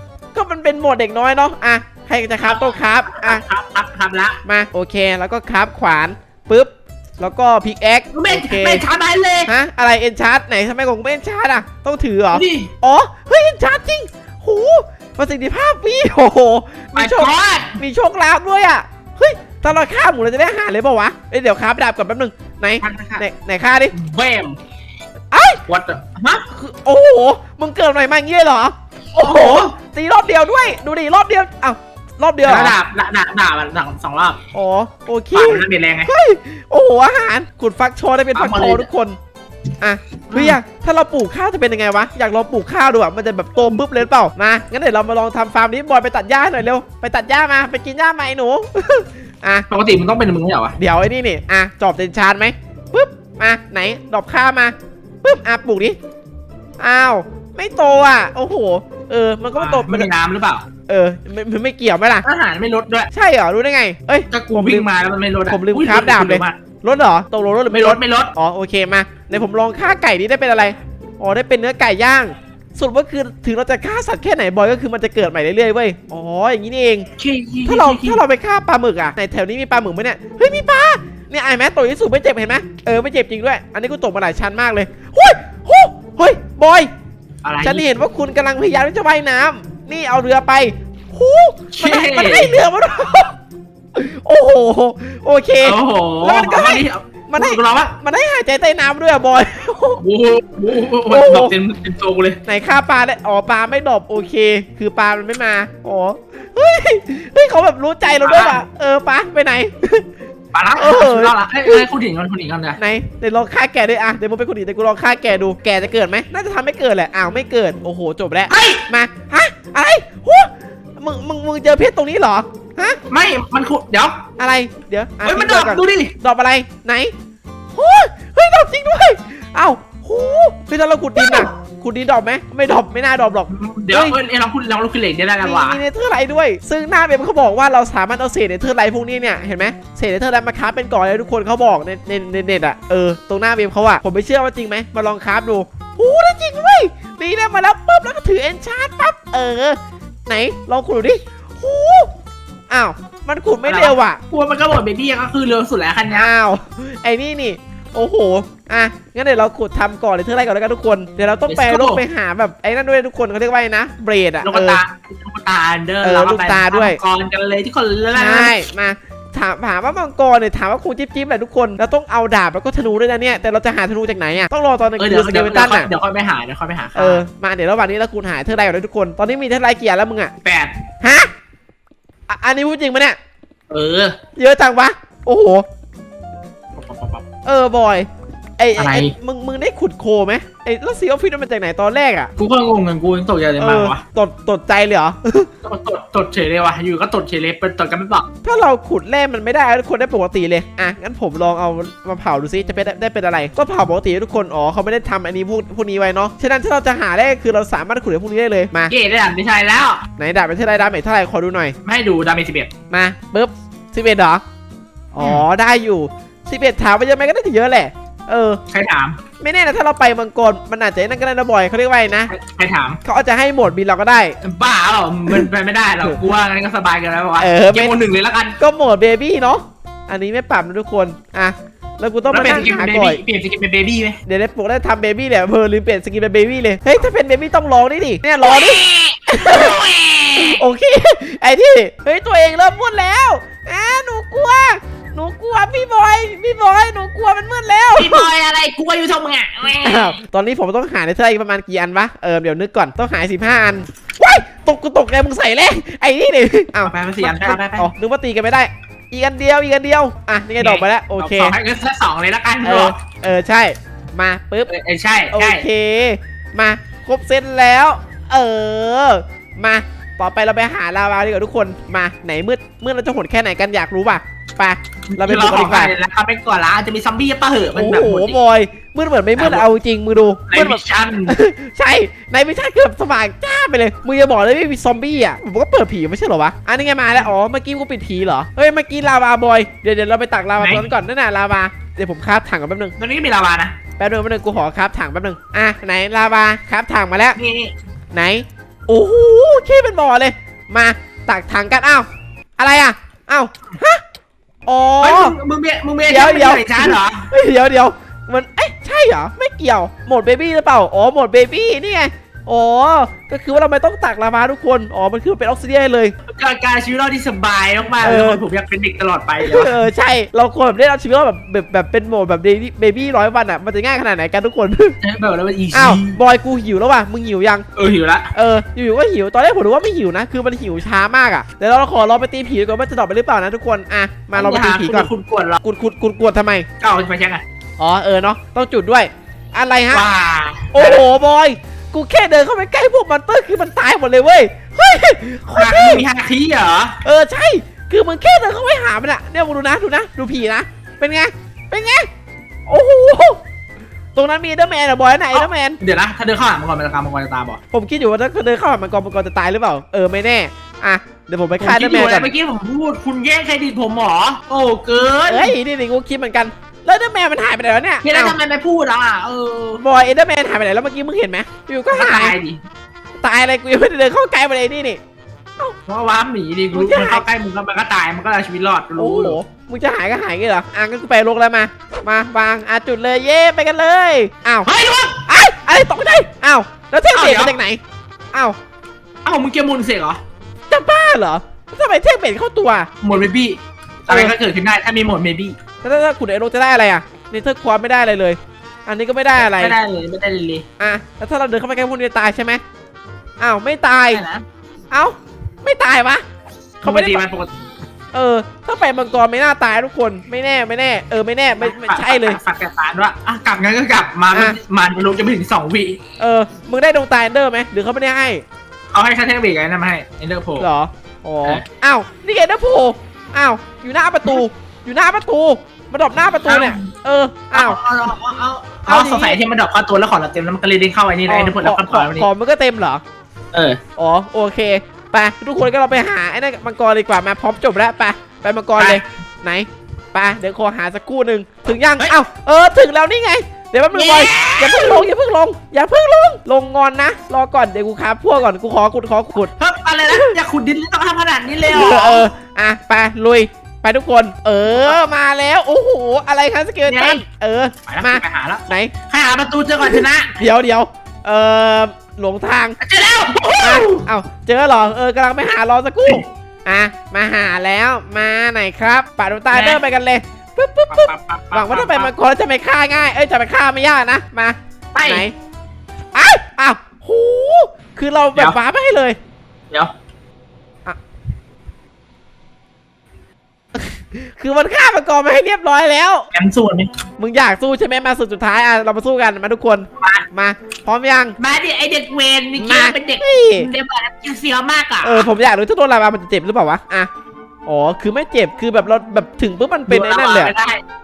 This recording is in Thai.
ก็มันเป็นโหมดเด็กน้อยเนาะ อะ ใครจะครับต้องครับอะครับครับครับละมาโอเคแล้วก็ครับขวานปึ๊บแล้วก็พิกแอคไม่โอเคไม่ช้าไปเลยฮะอะไรเอ็นชาร์ดไหนทำไมของไม่เอ็นชาร์ดอะต้องถือเหรอนี่อ๋อเฮ้ยเอ็นชาร์ดจริงโหประสิทธิภาพมีโอ้โหไปมีโชคกอดมีโชคลาภด้วยอะเฮ้ยถ้าเราฆ่าหมูเราจะได้อาหารเลยเปล่าวะเอ้ยเดี๋ยวครับดาบก่อนแป๊บนึงไหนไหนไหนฆ่าดิเบมเอ้ยวัดฮะคือโอ้โหมึงเกิดใหม่มาอย่างงี้เลยเหรอโอ้โหตีรอบเดียวด้วย ดูดิรอบเดียวอ้าว รอบเดียวเหรอดาบดาบดาบดาบดาบสองรอบอ๋อโอเค ปากมันเปลี่ยนแรงไงโอ้โห อาหารขุดฟักโชว์ได้เป็นฟักโชเอาว์มาเลยทุกคน อะเฮ้ยอยากถ้าเราปลูกข้าวจะเป็นยังไงวะ อยากลองปลูกข้าวดูอะ มันจะแบบโตปุ๊บเลยหรือเปล่า มา งั้นเดี๋ยวเรามาลองทำฟาร์มนี้บอยไปตัดหญ้าหน่อยเร็ว ไปตัดหญ้ามา ไปกินหญ้ามาไอ้หนู อะ ปกติมันต้องเป็นมึงไม่ใช่เหรอวะเดี๋ยวไอ้นี่นี่ อะ จอบเต็นชานไหมปุ๊บ มาไหน ดอกข้าวมาปุ๊บ อะ ปลูกดิ อ้าว ไม่โตอะ โอ้โห เออ มันก็ไม่โตไม่มีน้ำหรือเปล่า เออไม่ไม่ไม่เกี่ยวไหมล่ะ อาหารไม่ลดด้วยใช่เหรอ รู้ได้ไง เอ้ย ก็กูวิ่งมาแล้วมันไม่ลดอะผมลืมอุ้ยคราฟดาบเลยมากลดเหรอตกลงลดหรือไม่ไม่ลลดด ไม่ลด อ๋อ โอเคมาในผมลองฆ่าไก่นี้ได้เป็นอะไร อ๋อ ได้เป็นเนื้อไก่ย่าง สรุดว่าคือถึงเราจะฆ่าสัตว์แค่ไหนบอยก็คือมันจะเกิดใหม่เรื่อยๆเว้ย อ๋อ อย่างนี้นี่เอง ถ้าเราถ้าเราไปฆ่าปลาหมึกอะในแถวนี้มีปลาหมึกไหมเนี่ย เฮ้ยมีปลา เนี่ยไอ้แม่ตัวที่สูงไม่เจ็บเห็นไหมเออไม่เจ็บจริงด้วย อันนี้กูตกมาหลายชั้นมากเลยเฮ้ยโอ้เฮ้ยบอย อะไรฉันเห็นว่าคุณกำลังพยายามที่จะว่ายน้ำ นี่เอาเรือไปหูมันเช่ให้มันให้เรือมาด้วยโอ้โห โอเค โอ้โหแล้วมันก็ให้นี่มันให้กูร้องว่ามันให้หายใจใต้น้ำด้วยอะบอย โอ้โหโอ้โหโอ้โหโอ้โหแบบเต็มเต็มตัวกูเลย ไหนฆ่าปลาได้ อ๋อปลาไม่ดบโอเค คือปลามันไม่มา อ๋อ เฮ้ย เฮ้ยเขาแบบรู้ใจเราด้วยว่ะ เออปลาไปไหน ปาละเออเราละเอ้ยเอ้ยคุณหญิงกันคุณหญิงกันเลยไหนเดี๋ยวลองฆ่าแกด้วยอะเดี๋ยวมึงเป็นคนดีแต่กูลองฆ่าแกดูแกจะเกิดไหมน่าจะทำไม่เกิดแหละอ้าวไม่เกิดโอ้โหจบแล้วเฮ้ยมาฮะอะไรหูมึงมึงมึงเจอเพชรตรงนี้เหรอฮะไม่ มันขุดเดี๋ยวอะไรเดี๋ยวอะเฮ้ยมันดทิ้องกไว้ก่อนดูดิดอกอะไรไหนโอ้ยเฮ้ยดอกจริงด้วยเอ้าหูเฮ้ยถ้าเราขุดดินอะ ขุดดินดอกไหมไม่ดอกไม่น่าดอกหรอกเดี๋ยวเฮ้ยเอ้ยเราคุณเราคุณเหล็กได้แล้วกันมีวะมีเนเธอร์ไลท์ด้วย ซึ่งหน้าเว็บเขาบอกว่าเราสามารถเอาเศษเนเธอร์ไลท์พวกนี้เนี่ยเห็นไหมเศษเนเธอร์ไลท์มาคราฟเป็นก่อนเลยทุกคนเขาบอกในในในเน็ตอะเออตรงหน้าเว็บเขาอะผมไม่เชื่อว่าจริงไหมมาลองคราฟดูหูได้จริงด้วยนี่ได้มาแล้วปุ๊บแล้วก็ถือเอนชาร์ปั๊บเออ ไหนลองขุดดูดิหูอ้าวมันขุดไม่เร็วอะกลัวมันก็บอกเบบี้ก็คือเร็วสุดแล้วคันนี้อ้าวไอ้นี่นี่ โอ้โห อะ งั้นเดี๋ยวเราขุดทำก่อนเลยเท่าไรก่อนแล้วกันทุกคน เดี๋ยวเราต้องไปโลกไปหาแบบไอ้นั่นด้วยทุกคนเขาเรียกว่าไงนะ เบรดอะลูกเออตาลูกตาเดินเออเราลูกตาด้วยก่อนกันเลยที่คนละใช่มาถามถามว่ามังกรเนี่ยถามว่าครูจิ๊บจิ๊บแหละทุกคนเราต้องเอาดาบแล้วก็ธนูด้วยนะเนี่ยแต่เราจะหาธนูจากไหนอะต้องรอตอนกลางเออคืเดี๋ยวนสเกเดี๋ยวเลเดี๋ตัยวนค่อยอะเดี๋ยวค่อยไปหาเดี๋ยวค่อยไปหาเออมาเดี๋ยวระหว่างนี้เราคุณหาเธอไรก่อนเลยทุกคนตอนนี้มีเท่าไรเกียร์แล้วมึงอะแปดฮะอะอันนี้พูดจริงปะเนี่ยเออ เยอะจังวะโอ้โห เออบอยไอ้ไอ้อะไร ไอ้มึงมึงได้ขุดโคไหมไอ้แล้วซีออฟฟิศมันมาจากไหนตอนแรกอะกูก็งงเงินกูยังตกใจเลยเอมากอวะตดตดใจเลยเหรอ ตดตดตดเฉยเลยวะอยู่ก็ตดเฉยเลยเป็นตดกันไม่บอกถ้าเราขุดแร่มันไม่ได้ทุกคนได้ปกติเลย อะ งั้นผมลองเอามาเผาดูซิจะเป็นได้เป็นอะไร ก็เผาปกติทุกคน อ๋อเขาไม่ได้ทำอันนี้พวกพวกนี้ไว้เนาะ ฉะนั้นถ้าเราจะหาแร่คือเราสามารถขุดได้พวกนี้ได้เลย มาเก๋ได้ดันไม่ใช่แล้ว ไหนดาบเป็นเท่าไรดาเมจเท่าไหร่ขอดูหน่อย ไม่ให้ดูดาเมจสิบเอ็ดมาปึ๊บสิบเอ็ดเหรอ อ๋อ ได้อยู่ สิบเอ็ดถามไปเยอะไหมก็ได้ถึงเยอะแหละ เออ ใครถาม ไม่แน่นะถ้าเราไปมังกรมันอาจจะนั่นก็ได้นะบอยเขาเรียกว่าไงนะใครถาม เขาอาจจะให้โหมดบินเราก็ได้ บ้าเหรอมันไปไม่ได้หรอกกูว่างั้นก็สบายกันแล้ววะเออ เกมโมหนึ่งเลยแล้วกันก็โหมดเบบี้เนาะ อันนี้ไม่ปรับนะทุกคน อะ แล้วกูต้องแล้วมาเปลี่ยนนั่สงกินหาเป็นเบก่อนบี้เปลี่ยนสกินเป็นเบบี้ไหมเดี๋ยวได้ปลุกได้ทำเบบี้เนี่ยเพอลืมเปลี่ยนสกินเป็นเบบี้เลย เฮ้ยถ้าเป็นเบบี้ต้องร้องดิดิเนี่ยร้องดิ โอเค ไอ้ที่ เฮ้ยตัวเองเริ่มพูดแล้วอ่าหนูกลัวห นูกลัวพี่บอยพี่บอยหนูกลัวมันมืดแล้ว พี่บอยอะไรกลัวอยู่ทำไมอะแหม่อ้าวตอนนี้ผมต้องหาในเท่าไหร่ประมาณกี่อันวะ เออเดี๋ยวนึกก่อนต้องหา15อันว้ายตกกูตกไงมึงใส่เลยไอ้นี่ดิอ้าวเอาไปไปสี่อันไปเอาไปไปอ๋อนึกว่าตีกันไม่ได้ อีกอันเดียวอีกอันเดียว อะนี่ไงดอกไปแล้วโอเคขอให้กันสักสองเลยละกันเออเออใช่ มาปึ๊บเออเออใช่โอใช่เค มาครบเซตแล้ว เออ มาต่อไปเราไปหาลาวาดีกว่าทุกคนมาไหนมืดมืดเราจะโหดแค่ไหนกันอยากรู้ป่ะไป เราไปคือดูเรากันขดีองกว่าไปแล้วเขาไปก่อนละอาจจะมีซอมบี้ปะเหอะมันโอ้แบบโหหมดบอยมืดเหมือนไม่มืดเอาจริงมือดูในมืดแบมิบชชั่นใช่ในไม่ใช่คือแบบสว่างจ้าไปเลยมึงอย่าบอกเลยไม่มีซอมบี้อะผมก็เปิดผีไม่ใช่เหรอวะอันนี้ไงมาแล้วอ๋อเมื่อกี้กูปิดผีเหรอเฮ้ยเมื่อกี้ลาวาบอยเดี๋ยวเดี๋ยวเราไปตักลาวาตรงนั้นก่อนนั่นน่ะลาวาเดี๋ยวผมคราฟถังก่อนแป๊บนึงตอนนี้ก็มีลาวานะแป๊บนึงแป๊บนึงกูขอคราฟถังแป๊บนึงอะไหนลาวาคราฟถังมาแล้ว นี่นี่ไหน โอ้โหขี้เป็นบ่อเลย มาตักถังกันอ้าวอะไรอะอ้าวฮะ อ๋อ เฮ้ยมึงมึงเมียมึงเมียเดี๋ยวไม่เดี๋ยวใส่ช้าเหรอเฮ้ยเดี๋ยวเดี๋ยวมันเอ๊ะใช่เหรอไม่เกี่ยวโหมดเบบี้หรือเปล่าอ๋อโหมดเบบี้นี่ไง อ๋อ ก็คือว่าเราไม่ต้องตักลาวาทุกคน อ๋อ มันคือเป็นออกซิเจนเลย การการชีวิตเราที่สบายมากๆเอเลอยผมอยากเป็นเด็กตลอดไปเลยเออ ใช่ เราควรแบบได้เอาชีวิตเราแบบแบบแบบเป็นโหมดแบบเบบี้ร้อยวันอะ มันจะง่ายขนาดไหนกันทุกคน แบบแล้วมันอีอ้าวซี่บอยกูหิวแล้วว่ะ มึงหิวยัง เออหิวละเออ อยู่ๆก็หิว ตอนแรกผมนึกว่าไม่หิวนะ คือมันหิวช้ามากอะเดี๋ยวเราขอลองไปตีผีก่อนว่าจะตอบไปหรือเปล่านะทุกคน อะ มาเราไปตีผีก่อน คุณกวนเรากุดกุดกุดกวดทำไมก็เอาไปแช็กอะอ๋อ เออเนาะ ต้องจุดด้วย อะไรฮะ ว้าโอ้โหบอย กูแค่เดินเข้าไปใกล้พวกมอนเตอร์คือมันตายหมดเลยเว้ย เฮ้ยโคตรฮาเท่มีฮาคีเหรอ เออใช่ คือมึงแค่เดินเข้าไปหามันอะเนี่ยมึงดูนะดูนะดูผีนะ เป็นไง เป็นไง โอ้โห ตรงนั้นมีเดอร์แมนอะบอยไหนเดอร์แมน เดี๋ยวนะ ถ้าเดินเข้าหามังกรมันจะกามังกรจะตามบ่ผมคิดอยู่ว่าถ้าเดินเข้าหามันกรมันกรจะตายหรือเปล่า เออไม่แน่ อะเดี๋ยวผมไปผมฆ่าเดคิอดร์แมอยู่นก่อนะนเมื่อกี้ผมพูดคุณแย่งเครดิตผมเหรอ โอ้เกิน เฮ้ยนี่นี่กูคิดเหมือนกัน แล้วเดอร์แมนมันหายไปไหนแล้วเนี่ยพี่แล้วอ้าวทำไมไม่พูดอะ เออบอยเอเดอร์แมนหายไปไหนแล้วเมื่อกี้มึงเห็นไหมอยู่ก็ก็หาตายยดิตายอะไรกูยังไม่ได้เดินเข้าใกล้มาเลยนี่นี่ เพราะว่าหมีดิกูมึงจะมันเข้าใกล้มึงก็มันก็ตายมันก็เอาชีวิตรอดโอ้รู้โห อยู่มึงจะหายก็หายกันเหรอ อะงั้นกูไปลงแล้วมา มาวางอะจุดเลยเย่ไปกันเลย อ้าวเฮ้ยลูก ไอ้ยอะไรตกใจ อ้าว แล้วเทพเบดอ้าวมาเดี๋ยวจากไหน อ้าวเอ้ามึงเกมมุนเสกเหรอ จะบ้าเหรอทำไมเทพเบดเข้าตัวโหมดเบบี้ อะไรก็เกิดขึ้นได้ถ้ามีโหมดเบบี้แล้วถ้าขุดไอโรจะได้อะไรอะเนเธอร์ควอไม่ได้อะไรเลย อันนี้ก็ไม่ได้อะไรไม่ได้เลยไม่ได้เลยเลยอะแล้วถ้าเราเดินเข้าไปใกล้พวกนี้จะตายใช่ไหมอ้าวไม่ตายได้นะเอ้าไม่ตายวะเขาไม่ได้ ปกติมันปกติเออ ถ้าไปมังกรไม่น่าตายทุกคนไม่แน่ไม่แน่ เออไม่แน่ไม่ไม่ใช่เลยฝักแกสารว่าอะกลับงั้นก็กลับมาอะ มันมันลงจะไม่ถึงสองวิเออมึงได้ดวงตาเอนเดอร์ไหมหรือเขาไม่ได้ให้เอาให้คาเทนเบรกไอ้นั่นมาให้เอ็นเดอร์โพเหรออ๋อเอออ้าวนี่ไงนะโผล่ อ้าวอยู่หน้าประตู อยู่หน้าประตูมาดรอปหน้าประตูเนี่ยเอออ้าวเอาเอาเอาเอาเอาเอาดิสงสัยที่มันดรอปเข้าตัวแล้วขอเราเต็มแล้วมันก็เลยเด้งเข้าไอ้นี่เลยเอ็นเดอร์โพแล้วก็ขถอยอมาขนี่อมันก็เต็มเหรอเอออ๋อโอเคไปทุกคนก็เราไปหาไอ้นั่นมังกรเลยดีกว่ามาพร้อมจบแล้วไปไปมังกรเลยไหนไปเดี๋ยวขอหาสักครู่หนึ่งถึงยังเฮ้ยอ้าวเออถึงแล้วนี่ไง เดี๋ยวแป๊บนึงบอย อย่าเพิ่งลงอย่าเพิ่งลงอย่าเพิ่งลงลงงอนนะ รอก่อนเดี๋ยวกูคาพวกก่อนกูขอขุดขอขุดเพิ่มอะไรนะอยากขุดดินต้องทำขนาดนี้เลยเอเหรออเอออะไปลุยไปทุกคน เออมาแล้วโอ้โหอะไรคะสเกลตันเออไปแล้วมาไปหาแล้วไหนให้หาประตูเจอก่อนชนะ เดี๋ยวเดี๋ยวเออหลงทางเจอแล้วอะเอ้าเจอเหรอเออกำลังไปหารอสักครู่อะมาหาแล้วมาไหนครับป่าดวงตาเดินไปกันเลย ปึ๊บปึ๊บปึ๊บหวังว่าถ้าไปมังกรแล้วจะไม่ฆ่าง่าย เอ้ยจะไปฆ่าไม่ยากนะ มาไปไหนอ้าวอ้าวหูคือเราแบบฟ้าไม่ให้เลย เดี๋ยว คือมันฆ่ามังกรมาให้เรียบร้อยแล้วแอมส่วนนี่มึงอยากสู้ใช่ไหมมาสุดสุดท้ายอะเรามาสู้กันมาทุกคนมามาพร้อมยัง มาดิไอเด็กเวนนี่คิดว่าเป็นเด็กนี่เด็กแบบเสียวมากอะเออผมอยากรู้ถ้าโดนลาวามันจะเจ็บหรือเปล่าวะอะ อ๋อ คือไม่เจ็บ คือแบบเราแบบถึงปุ๊บมันเป็นไอ้นั่นเลยไม่ได้